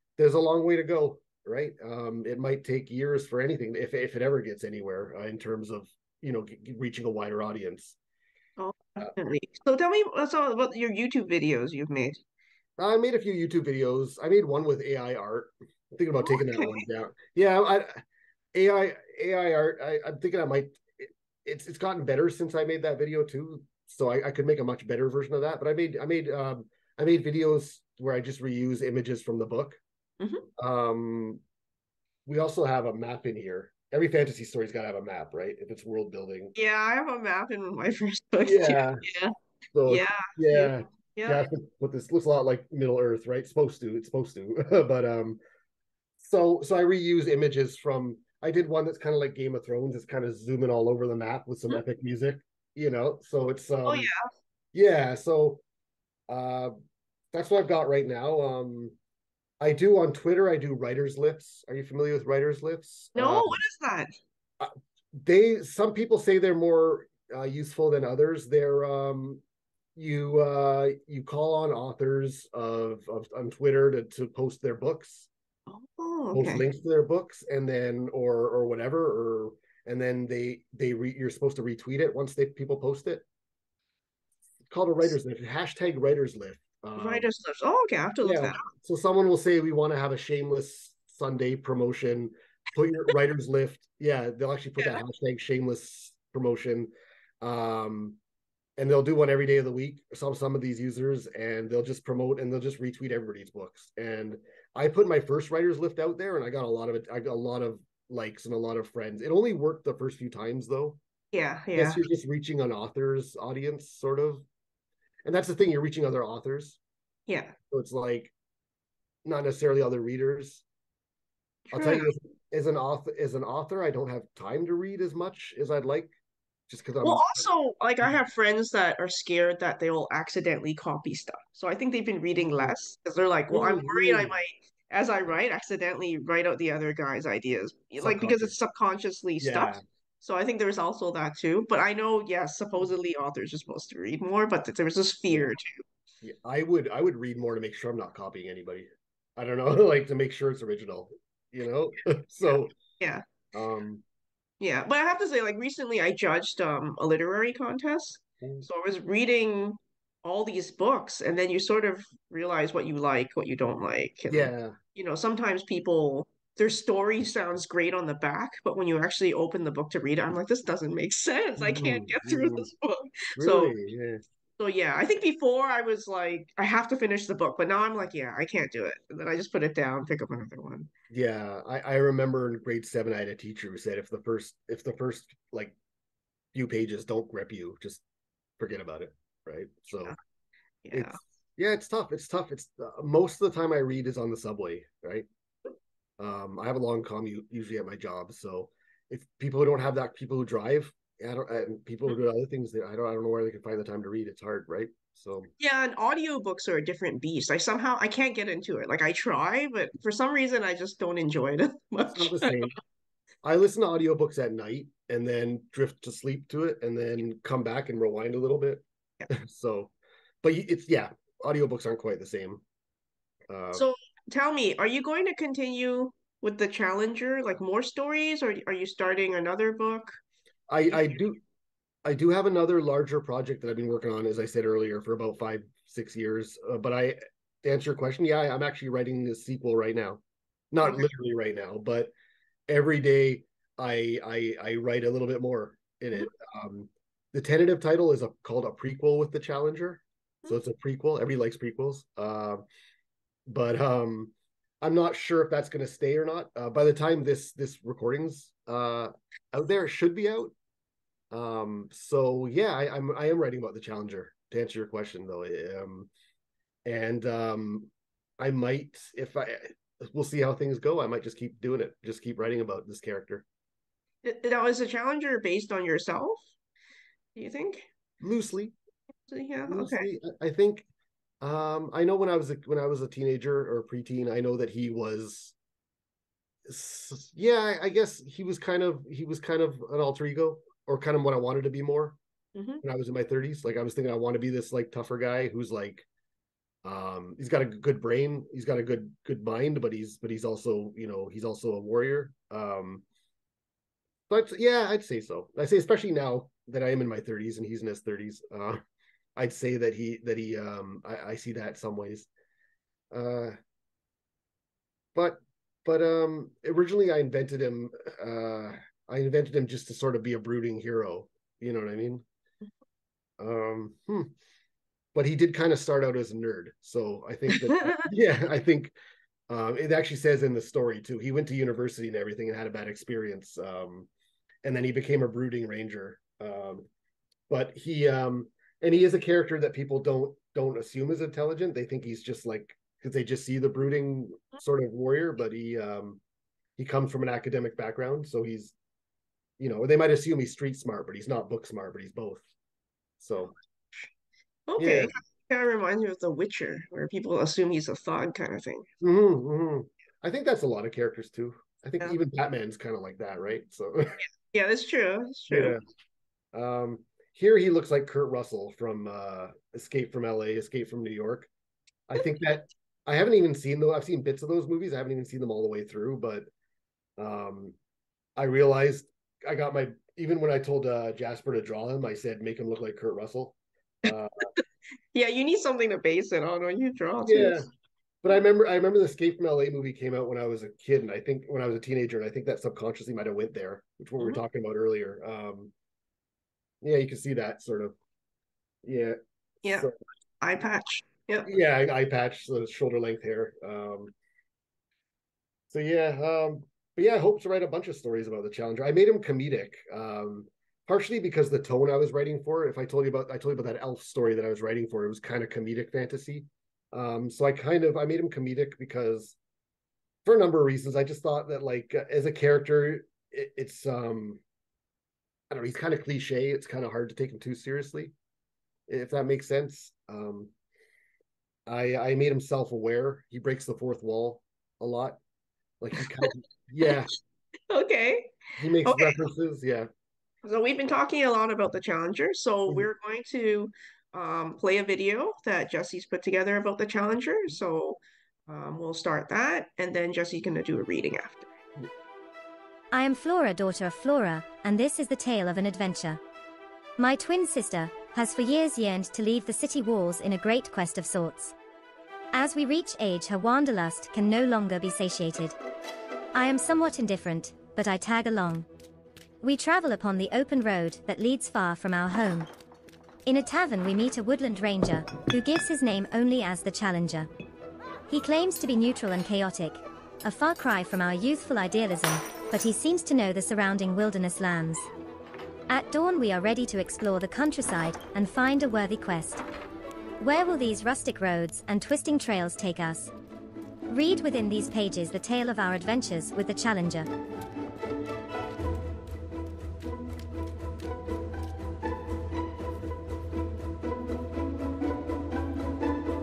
There's a long way to go, right? Um, it might take years for anything if if it ever gets anywhere uh, in terms of you know g- reaching a wider audience. Oh, Uh, definitely. So tell me what's all about your YouTube videos you've made. I made a few YouTube videos. I made one with AI art. I'm thinking about taking that one down. Yeah, I, AI AI art. I, I'm thinking I might. It, it's it's gotten better since I made that video too. So I, I could make a much better version of that. But I made I made um I made videos where I just reuse images from the book. Mhm. Um, we also have a map in here. Every fantasy story's got to have a map, right? If it's world building. Yeah, I have a map in my first book too. Yeah. Yeah. So Yeah. yeah. Yeah. yeah but this looks a lot like middle earth right it's supposed to it's supposed to but um so so i reuse images from i did one that's kind of like game of thrones it's kind of zooming all over the map with some Mhm. epic music you know so it's um Oh yeah. yeah so uh that's what i've got right now um i do on twitter i do writers lifts. Are you familiar with writers lifts? No, Uh, what is that? they some people say they're more uh, useful than others. They're um you uh you call on authors of, of on twitter to, to post their books. Oh, post links to their books and then or or whatever or and then they they re, you're supposed to retweet it once they people post it. It's called a writers lift hashtag writers lift um, Writer's lifts. Oh, okay. I have to look yeah. that up. So someone will say we want to have a shameless Sunday promotion. Put your writers lift. Yeah, they'll actually put that hashtag shameless promotion. Um and they'll do one every day of the week, some some of these users, and they'll just promote and they'll just retweet everybody's books. And I put my first writers lift out there and I got a lot of it, I got a lot of likes and a lot of friends. It only worked the first few times though. Yeah, yeah. Yes, you're just reaching an author's audience, sort of. And that's the thing, you're reaching other authors. Yeah. So it's like not necessarily other readers. I'll tell you, as, an author, as an author, I don't have time to read as much as I'd like, just because I'm. Well, also, like I have friends that are scared that they will accidentally copy stuff. So I think they've been reading Mhm. less because they're like, well, I'm worried I might, as I write, accidentally write out the other guy's ideas, like because it's subconsciously stuff. Yeah, So I think there's also that too. But I know, yes, supposedly authors are supposed to read more, but there was this fear too. yeah, I would, I would read more to make sure I'm not copying anybody. I don't know, like to make sure it's original, you know. so Yeah. um, Yeah, but I have to say, like recently I judged um a literary contest. Mm. So I was reading all these books, and then you sort of realize what you like, what you don't like. And, yeah, you know, sometimes people their story sounds great on the back, but when you actually open the book to read it, I'm like, this doesn't make sense. I can't Mm, get through mm. this book. So yeah. so yeah, I think before I was like, I have to finish the book, but now I'm like, yeah, I can't do it. And then I just put it down, pick up another one. Yeah, I, I remember in grade seven, I had a teacher who said if the first if the first like few pages don't grip you, just forget about it, right? So Yeah. it's yeah, it's tough. It's tough. It's uh, most of the time I read is on the subway, right? Um, I have a long commute usually at my job, so if people who don't have that, people who drive, I don't, and people who do other things, that I don't, I don't know where they can find the time to read. It's hard, right? So Yeah, and audiobooks are a different beast. I somehow I can't get into it. Like I try, but for some reason I just don't enjoy it much. it's not the same. I listen to audiobooks at night and then drift to sleep to it and then come back and rewind a little bit. so, but it's yeah, audiobooks aren't quite the same. Uh, So tell me, are you going to continue with the Challenger, like more stories, or are you starting another book? I I do I do have another larger project that I've been working on, as I said earlier, for about five six years. Uh, but I to answer your question, yeah, I'm actually writing the sequel right now. Not Okay. literally right now, but every day I I I write a little bit more in it. Um, the tentative title is a, called a prequel with the Challenger, so it's a prequel. Everybody likes prequels. Uh, but um, I'm not sure if that's going to stay or not. Uh, by the time this this recording's uh, out there, it should be out. Um, so yeah, I, I'm I am writing about the Challenger to answer your question though. Um, and um, I might if I we'll see how things go. I might just keep doing it, just keep writing about this character Now, is the Challenger based on yourself? Do you think? loosely. Yeah, okay. I I think um, I know when I was a, when I was a teenager or preteen, I know that he was yeah, I, guess he was kind of he was kind of an alter ego, or kind of what I wanted to be more Mhm. when I was in my 30s. Like I was thinking I want to be this like tougher guy who's like um he's got a good brain, he's got a good good mind, but he's but he's also, you know, he's also a warrior. Um but yeah, I'd say so. I say especially now that I am in my 30s and he's in his 30s. Uh I'd say that he that he um I, I see that some ways. Uh but but um originally I invented him uh I invented him just to sort of be a brooding hero. You know what I mean? Um hmm. but he did kind of start out as a nerd. So I think that yeah, I think um it actually says in the story too. He went to university and everything and had a bad experience. Um and then he became a brooding ranger. Um but he um and he is a character that people don't don't assume is intelligent. They think he's just like because they just see the brooding sort of warrior, but he um he comes from an academic background, so he's you know, they might assume he's street smart, but he's not book smart, but he's both. So Okay. Yeah. Kind of reminds me of The Witcher, where people assume he's a thug kind of thing. mhm, mhm. I think that's a lot of characters too. I think Yeah. even Batman's kind of like that, right? So Yeah, that's true. That's true. yeah. Um here he looks like Kurt Russell from uh Escape from LA, Escape from New York. I think that I haven't even seen though. I've seen bits of those movies. I haven't even seen them all the way through, but um I realized I got my even when I told uh Jasper to draw him, I said make him look like Kurt Russell. Uh Yeah, you need something to base it on when you draw yeah. But I remember I remember the Escape from LA movie came out when I was a kid, and I think when I was a teenager, and I think that subconsciously might have went there, which what we were Mhm. talking about earlier. Um yeah, you can see that sort of yeah. Yeah. So- Eye patch. Yeah. yeah, eye patch, the shoulder length hair. Um, so yeah, um, but yeah, I hope to write a bunch of stories about the Challenger. I made him comedic, um, partially because the tone I was writing for. If I told you about, I told you about that elf story that I was writing for. It was kind of comedic fantasy. Um, so I kind of I made him comedic because, for a number of reasons, I just thought that like uh, as a character, it, it's um, I don't know, he's kind of cliche. It's kind of hard to take him too seriously, if that makes sense. Um, I I made him self aware. He breaks the fourth wall a lot. Like he kind of yeah, Okay. he makes Okay. references. Yeah. So we've been talking a lot about the Challenger. So Mhm. we're going to um, play a video that Jesse's put together about the Challenger. So um, we'll start that, and then Jesse's going to do a reading after. I am Flora, daughter of Flora, and this is the tale of an adventure. My twin sister has for years yearned to leave the city walls in a great quest of sorts. As we reach age, her wanderlust can no longer be satiated. I am somewhat indifferent, but I tag along. We travel upon the open road that leads far from our home. In a tavern, we meet a woodland ranger who gives his name only as the Challenger. He claims to be neutral and chaotic, a far cry from our youthful idealism, but he seems to know the surrounding wilderness lands. At dawn, we are ready to explore the countryside and find a worthy quest. Where will these rustic roads and twisting trails take us? Read within these pages the tale of our adventures with the Challenger.